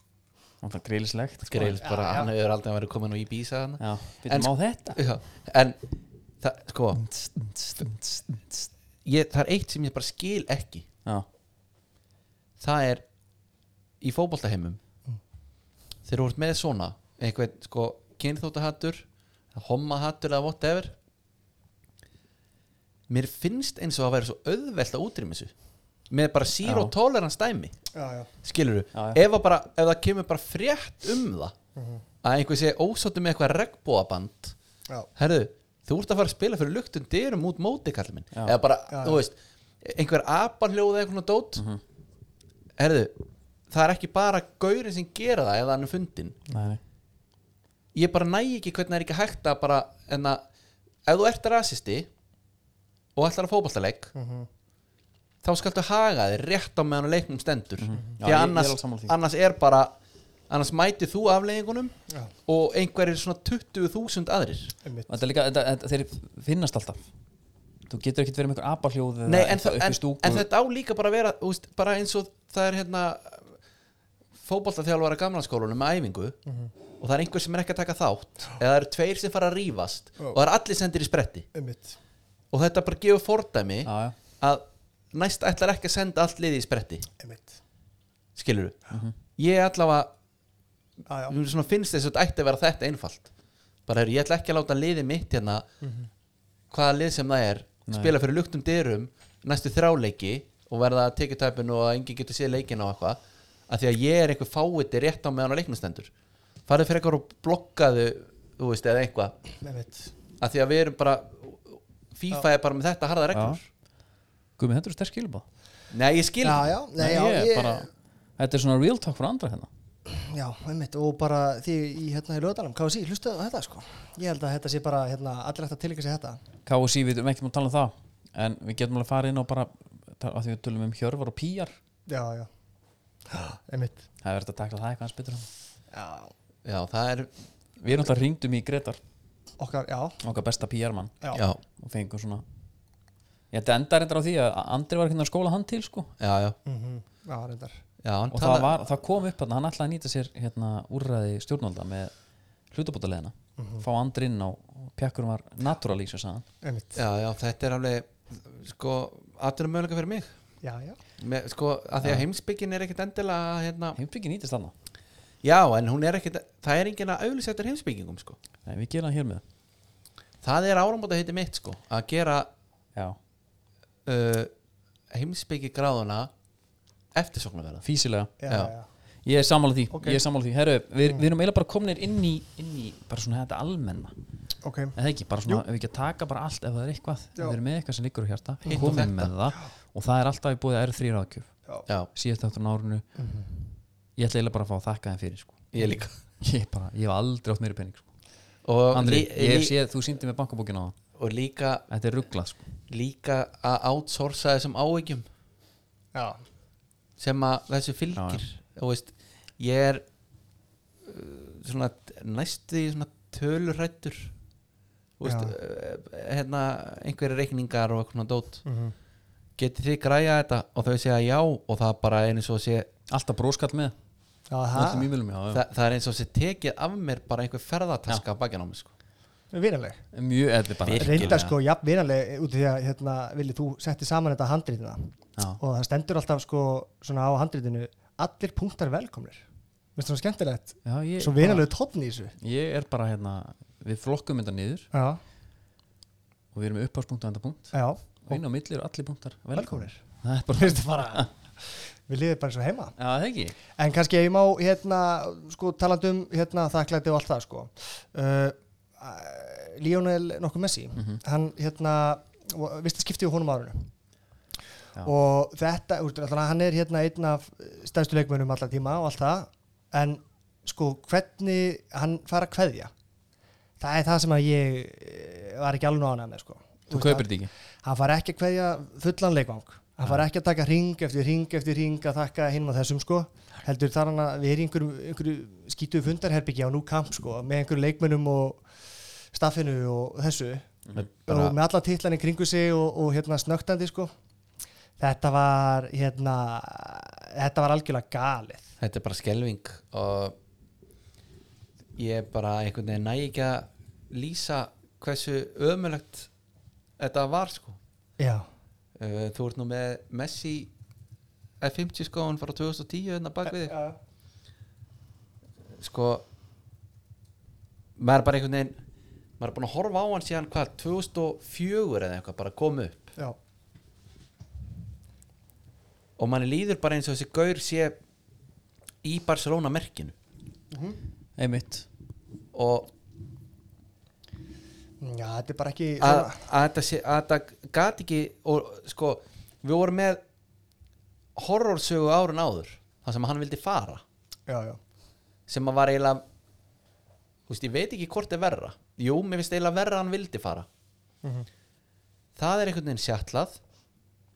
og það Grelislegt sko. greil bara, já. hann hefur aldrei verið komin á Ibiza þarna. já En býtum sko- á þetta já, en það, sko ég, það er eitt sem ég bara skil ekki já það er í fótboltaheimum Mm. þegar þú ert með svona einhvern sko kynþóttahattur hommahattur eða whatever mér finnst eins og að vera svo auðvelt að útrýma þessu með bara zero Já. tolerance dæmi já, já. skilur Já, þú, Mhm. já. ef, að bara, ef það kemur bara frétt um það að einhver sé ósóttu með eitthvað regnbóaband Já. herðu, þú ert að fara að spila fyrir luktum dyrum út móti kallið minn Já. eða bara, Já, þú veist, einhver apanljóð eða eitthvað dót Mhm. herðu, það er ekki bara gaurin sem gera það eða hann er fundin Nei. ég bara næ ekki hvernig það er ekki hægt að bara en að, ef þú ert rasisti og ætlar að fótballtaleik Mhm. þá skaltu haga þér rétt á meðan á leiknum stendur Mhm. Já, því ég- ég að er annars, alveg sammála því. annars er bara annars mæti þú afleiðingunum Já. og einhverjir svona 20.000 aðrir einmitt. Þetta er líka, þetta, þetta, þeir finnast alltaf þú getur ekkert verið með einhver apahljóð eða Nei, en, eitthvað það, upp í en, stúku. en þetta á líka bara að vera úst, bara eins og það er hérna fótboltaþjálfara gamlanskólanum með æfingu Mhm. og það er einhver sem er ekki að taka þátt eða það eru tveir sem fara að rífast og það er allir sendir í spretti Einmitt. og þetta bara gefur fordæmi Já, já. að næst ætlar ekki að senda allt liði í spretti Einmitt. skilur du Mhm. ég allavega, Já, já. mér svona finnst þess að þetta ætti að vera þetta einfalt bara er, ég ætla ekki að láta liði mitt hérna Mhm. hvaða lið sem það er spila fyrir luktum dyrum næstu þráleiki og verða tekjutæpin og að enginn getur séð leikin og eitthvað að því að ég er einhver fáiði rétt á meðan á leiknustendur farið fyrir eitthvað og blokkaðu þú veist, eða eitthvað Einmitt. að því að við erum bara FIFA er bara með þetta harða reglur Gumi, þetta eru sterk skilbað Nei, ég skil já, já, nei, já, ég, ég, bara, Þetta er svona real talk fyrir andra hérna já, einmitt og bara því í, hérna, í lögadalum, KSI, hlustaðu á þetta sko ég held að þetta sé bara, hérna, allir ætti að tilika sér þetta KSI, við erum ekki múið að tala um það en við getum alveg að fara inn og bara að því við tölum um hjörvar og pýjar já, já, einmitt það er verið að takla það eitthvað hans betur hérna. já, Já, það er Við erum alltaf ringdum í Gretar okkar, já, okkar besta PR-mann já, Já, og fengum svona ég þetta endar reyndar á því að Andri var hérna að skóla hann til sko já, já, Mhm. já, reyndar já hann og það, tala- var, það kom upp hann, hann ætlaði að nýta sér hérna úrræði stjórnvalda með hlutabótaleðina Mhm. fá Andri inn á og pjakkurum var naturally sem sagðan einmitt, Já, já, þetta er alveg sko, atvinnum möguleika fyrir mig já, já, Með, sko, að því að heimsbyggin er ekkit endilega hérna, heimfriki nýtist þarna já, en hún er ekkit það er enginn að auðlýsa eftir heimsbyggingum sko. Nei, við gerum það hér með það er árambóta heiti mitt sko, að gera já, uh, heimsbyggi gráðuna eftirsóknarverða físilega já, Já. já, Ég er sammála því, Ok. ég er sammála því Herru, við, Mhm. Mm. við erum eiginlega bara komnir inn í, inn í bara svona þetta almenna Ok. eða ekki, bara svona, ef við ekki að taka bara allt ef það er eitthvað, ef Já. við erum með eitthvað sem liggur á hjarta Hitt og komum þetta. með það og það er alltaf í búið að eru þrý ráðkjöf Já. síðast eftir árinu ég ætla eiginlega bara að fá að þakka þeim fyrir sko. Mhm. Ég líka. ég, bara, ég hef aldrei átt meiri pening sko. Og Andri, lí- ég hef lí- séð, þú síndi með bankabókina á það og líka þetta er rugglað sko. líka að outsourca þessum áhyggjum Já. sem að þessu fylgir og veist, ég er uh, svona næstu í svona tölurættur og veist, uh, hérna einhverja reikningar og eitthvað svona dót Mhm. getið þið græja þetta og þau segja já og það bara er eins og sé alltaf bróskall með Já, öllum það ímjölum, já, já. það, það er eins og sé tekið af mér bara einhver ferðataska bakið á mig sko. er vinaleg. mjög, þetta er bara Virkilega. Reyndar sko, jafn vinaleg út af því að hérna, Vili, þú setti saman þetta handritina Já. og það stendur alltaf sko svona á handritinu allir punktar velkomnir. Veist það skemmtilegt? já, ég, Svo bara, vinalegu tónn í þessu. ég er bara hérna, við flokkum þetta niður Já. og við erum með uppháspunkt og endapunkt Já. og inn á milli eru allir punktar velkomnir Velkomnir. það er bara, Veistu bara, við lifum bara svo heima. já, það ekki En kannski ef ég má hérna, sko, talandi um hérna, þakklæti og allt það sko. uh, uh, Lionel nokkuð Messi Mhm. hann hérna vist að skipti á honum árinu Já. og þetta, úr, allan, hann er hérna einn af stæðstu leikmönnum allar tíma og allt það en sko hvernig hann fara að kveðja það er það sem að ég eh, var ekki alveg ánægð með sko. þú veist, kaupir þetta ekki hann far ekki að kveðja fullan leikvang hann far ekki að taka ring eftir ring eftir ring að taka hinn og þessum sko heldur þar hann að vera í einhverju, einhverju skítu fundarherbyggi á nú kamp sko með einhverju leikmönnum og staffinu og þessu bara- og með alla titlan í kringu sig og, og hérna snögtandi sko þetta var hérna þetta var algjörlega galið þetta er bara skelving og ég bara einhvern veginn næ ekki að lýsa hversu ömulegt þetta var sko já, Uh, Þú ert nú með Messi F50 skóðan frá 2010 hérna bak við þig. sko maður er bara einhvern veginn maður er búin að horfa á hann síðan hvað 2004 eða eitthvað bara kom upp já, og manni líður bara eins og þessi gaur sé í Barcelona merkinu einmitt og já þetta er bara ekki að, svona, að þetta sé- að þetta gat ekki og sko við vorum með horrorsögu árun áður þar sem hann vildi fara já, já, sem að var eiginlega þú veist, ég veit ekki hvort er verra jú, mér finnst eiginlega verra að hann vildi fara það er einhvern veginn sjætlað